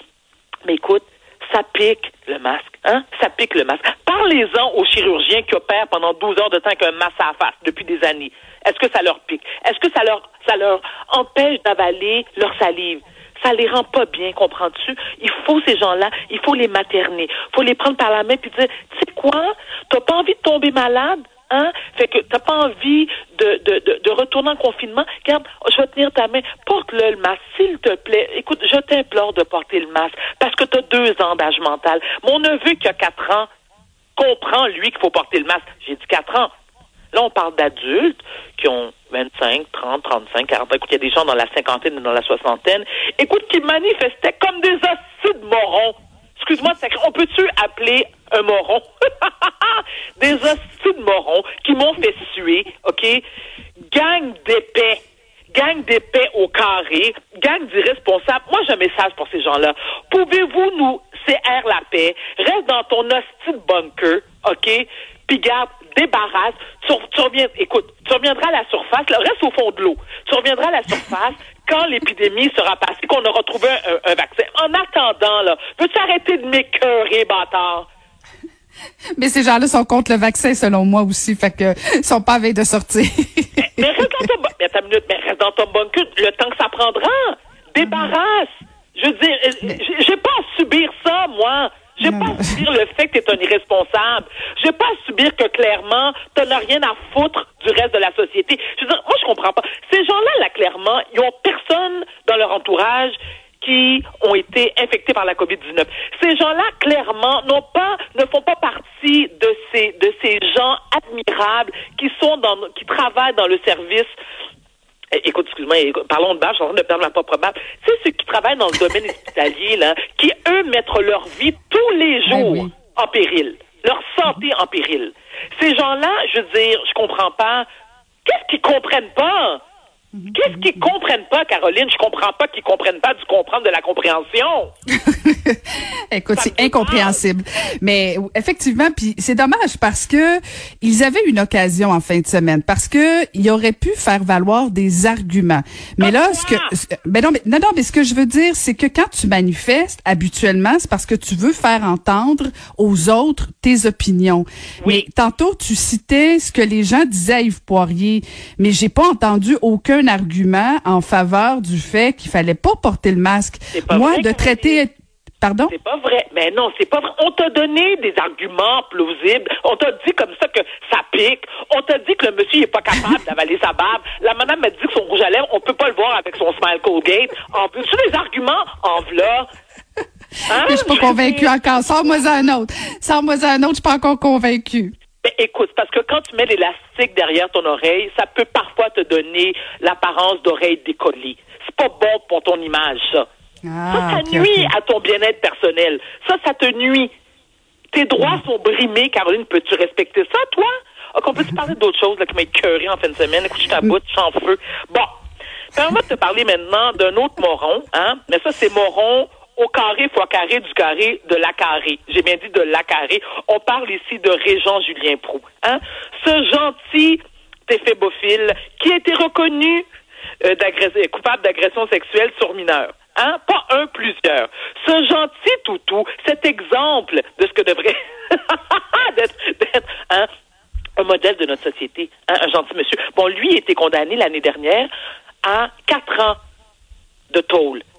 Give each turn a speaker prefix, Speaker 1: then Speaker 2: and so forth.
Speaker 1: mais écoute, ça pique le masque, hein? Ça pique le masque. Parlez-en aux chirurgiens qui opèrent pendant 12 heures de temps avec un masque à face depuis des années. Est-ce que ça leur pique? Est-ce que ça leur, ça leur empêche d'avaler leur salive? Ça les rend pas bien, comprends-tu? Il faut ces gens-là, il faut les materner. Il faut les prendre par la main puis dire, tu sais quoi? T'as pas envie de tomber malade? Fait que t'as pas envie de, de, de, retourner en confinement. Regarde, je vais tenir ta main. Porte-le le masque, s'il te plaît. Écoute, je t'implore de porter le masque parce que tu as deux ans d'âge mental. Mon neveu qui a quatre ans comprend, lui, qu'il faut porter le masque. J'ai dit quatre ans. Là, on parle d'adultes qui ont 25, 30, 35, 40 ans. Écoute, il y a des gens dans la cinquantaine et dans la soixantaine. Écoute, qui manifestaient comme des hosties de morons. Excuse-moi, on peut-tu appeler un moron? des hosties de morons qui m'ont fait suer, OK? Gang d'épais. Gang d'épais au carré, gang d'irresponsables. Moi, j'ai un message pour ces gens-là. Pouvez-vous nous CR la paix? Reste dans ton hostie de bunker, OK? Puis garde, débarrasse. Tu, tu reviens, écoute, tu reviendras à la surface, là, reste au fond de l'eau. Tu reviendras à la surface quand l'épidémie sera passée, qu'on aura trouvé un, un vaccin. En attendant, là, veux-tu arrêter de m'écœurer, bâtard?
Speaker 2: Mais ces gens-là sont contre le vaccin, selon moi aussi. Fait que, ils sont pas veille de sortir.
Speaker 1: Mais reste dans ton, mais minute, mais reste dans ton bunker le temps que ça prendra. Débarrasse. Je veux dire, euh, j'ai pas à subir ça, moi. J'ai pas à subir le fait que tu es un irresponsable. J'ai pas à subir que clairement, tu n'as rien à foutre du reste de la société. Je veux dire, moi, je comprends pas. Ces gens-là, là, clairement, ils ont personne dans leur entourage qui ont été infectés par la COVID-19. Ces gens-là, clairement, n'ont pas, ne font pas partie de ces, de ces gens admirables qui sont dans, qui travaillent dans le service Écoute, excuse-moi, parlons de bâche, je suis en train de perdre ma propre. Tu sais, ceux qui travaillent dans le domaine hospitalier, là, qui, eux, mettent leur vie tous les
Speaker 2: Ben
Speaker 1: jours
Speaker 2: oui.
Speaker 1: en péril. Leur santé en péril. Ces gens-là, je veux dire, je comprends pas. Qu'est-ce qu'ils comprennent pas? Qu'est-ce qu'ils comprennent pas, Caroline? Je comprends pas qu'ils comprennent pas du comprendre de la compréhension.
Speaker 2: Écoute, c'est incompréhensible. Mais effectivement, puis c'est dommage parce que ils avaient une occasion en fin de semaine parce que ils auraient pu faire valoir des arguments. Mais là, ce que, ben non, mais non, non, mais ce que je veux dire, c'est que quand tu manifestes, habituellement, c'est parce que tu veux faire entendre aux autres tes opinions.
Speaker 1: Oui.
Speaker 2: Mais tantôt, tu citais ce que les gens disaient à Yves Poirier, mais j'ai pas entendu aucun argument en faveur du fait qu'il fallait pas porter le masque. Moi, de traiter Pardon?
Speaker 1: C'est pas vrai. Mais non, c'est pas vrai. On t'a donné des arguments plausibles. On t'a dit comme ça que ça pique. On t'a dit que le monsieur n'est pas capable d'avaler sa barbe. La madame m'a dit que son rouge à lèvres, on peut pas le voir avec son smile Colgate. En plus, les arguments, en v'là. Hein?
Speaker 2: Je suis pas
Speaker 1: veux
Speaker 2: convaincue encore. Sors-moi un autre. Sors-moi un autre, je suis pas encore convaincue.
Speaker 1: Ben, écoute, parce que quand tu mets l'élastique derrière ton oreille, ça peut parfois te donner l'apparence d'oreille décollée. C'est pas bon pour ton image, ça.
Speaker 2: Ah,
Speaker 1: ça, ça
Speaker 2: ok,
Speaker 1: nuit à ton bien-être personnel. Ça, ça te nuit. Tes droits sont brimés, Caroline. Peux-tu respecter ça, toi? Ah, qu'on peut-tu parler d'autre chose là, qui m'a écœuré en fin de semaine? Écoute, je t'aboute, je suis en feu. Bon. Permets-moi de te parler maintenant d'un autre moron, hein? Mais ça, c'est moron au carré fois carré du carré de la carré. J'ai bien dit de la carré. On parle ici de Régent Julien Prou, hein? Ce gentil téphébophile qui a été reconnu euh, coupable d'agression sexuelle sur mineur. Hein? Pas un, plusieurs. Ce gentil toutou, cet exemple de ce que devrait d'être, hein, un modèle de notre société, hein, un gentil monsieur. Bon, lui a été condamné l'année dernière à quatre ans de tôle.